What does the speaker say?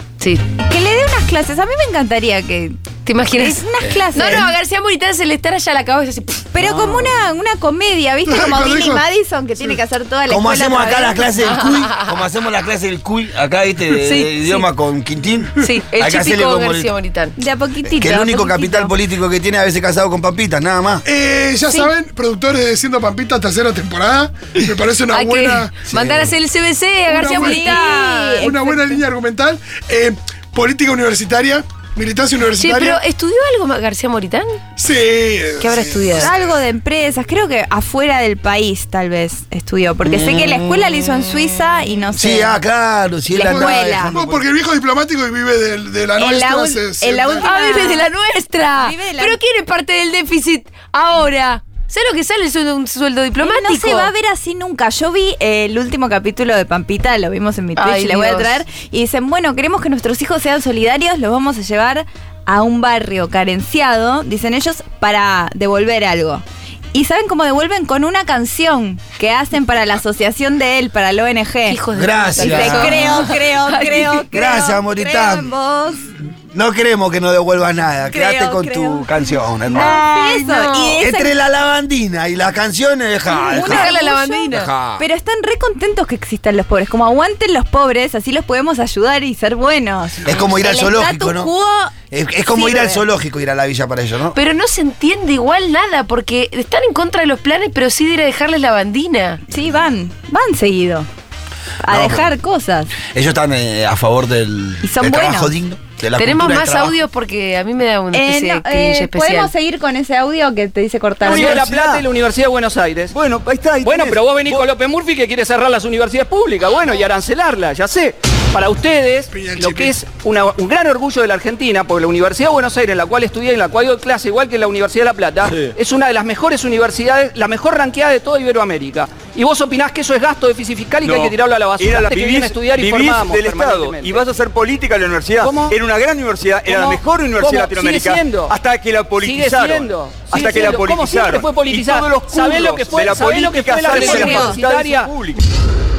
Sí. Que le dé unas clases. A mí me encantaría que. ¿Te imaginas? Es Eh, unas clases. No, no, a García Moritán se le estará ya la cabeza así. pff. Pero como una, una comedia, ¿viste? Como Cuando Billy dijo- Madison, que tiene que hacer toda la Como escuela hacemos otra acá vez. la clase del cuy, como hacemos la clase del cuy, acá viste, de, Sí, de sí. idioma con Quintín. Sí, el Hay que hacerle Chipi con como García el- Moritán. De a poquitito. Que el de a único poquitito. capital político que tiene es haberse casado con Pampita, nada más. Eh, ya saben, productores de Siendo Pampita, tercera temporada. Me parece una Hay buena. que mandar a hacer el CBC a Una García buena- Moritán. Una buena línea argumental. Eh, política universitaria, militancia Che, pero universitaria. ¿estudió algo más García Moritán? sí. eh, ¿Qué habrá sí. estudiado? Algo de empresas, creo que afuera del país tal vez estudió, porque sé que la escuela la hizo en Suiza y no sé. Sí, ah, claro, sí, La él andaba escuela. dejando- No, porque el viejo diplomático y vive del- de, la En la nuestra. ul- hace en 100 la años. última- Ah, vive de la nuestra. Vive de la- Pero ¿quién es parte del déficit ahora? ¿Sabes lo que sale el sueldo, un sueldo diplomático? No se va a ver así nunca. Yo vi eh, el último capítulo de Pampita, lo vimos en mi Twitch, Ay, le voy a Dios. traer. Y dicen, bueno, queremos que nuestros hijos sean solidarios, los vamos a llevar a un barrio carenciado, dicen ellos, para devolver algo. Y saben cómo devuelven con una canción que hacen para la asociación de él, para la ONG. de Eh, Gracias. puta. Dice, creo, creo, Ay, creo, creo. gracias, creo Moritán. en vos. No queremos que no devuelvas nada. Creo, Quédate con creo. tu canción, hermano. Ay, Eso, no. y esa- Entre la lavandina y las canciones, deja. Un deja. orgullo, Deja. Pero están re contentos que existan los pobres. Como aguanten los pobres, así los podemos ayudar y ser buenos. Es como ir al El zoológico, status ¿no? quo Es, es como ir al sirve. zoológico, ir a la villa para ellos, ¿no? Pero no se entiende igual nada, porque están en contra de los planes, pero sí de ir a dejarles la bandina. Sí, van, van seguido. A No, dejar cosas. Ellos están eh, a favor del, Y son del trabajo buenos. digno. de la Tenemos cultura del más trabajo. audios porque a mí me da una Eh, especie no, de cringe eh, especial. ¿Podemos seguir con ese audio que te dice cortar? Río de la Plata y la Universidad de Buenos Aires. Bueno, ahí está. ahí Bueno, tenés. pero vos venís Vos- con López Murphy que quiere cerrar las universidades públicas, bueno, y arancelarlas, ya sé. Para ustedes, Piña lo chipi. que es una- un gran orgullo de la Argentina, porque la Universidad de Buenos Aires, en la cual estudié y en la cual doy clase, igual que en la Universidad de La Plata, Sí. es una de las mejores universidades, la mejor ranqueada de toda Iberoamérica. Y vos opinás que eso es gasto de fiscal y que hay que tirarlo a la basura. Era la- Antes que vivís- vienen a estudiar y vivís formamos del Estado permanentemente. y vas a hacer política en la universidad. ¿Cómo? Era una gran universidad, era la ¿Cómo? mejor ¿Cómo? universidad Sigue latinoamericana. siendo. Hasta que la politizaron. Sigue siendo. hasta Sigue que la siendo. ¿Cómo politizaron. siempre fue politizada? Y todos los ¿Sabés lo curros que fue- de la sabés lo que política fue la salen de reforma las facultades universitaria? públicas.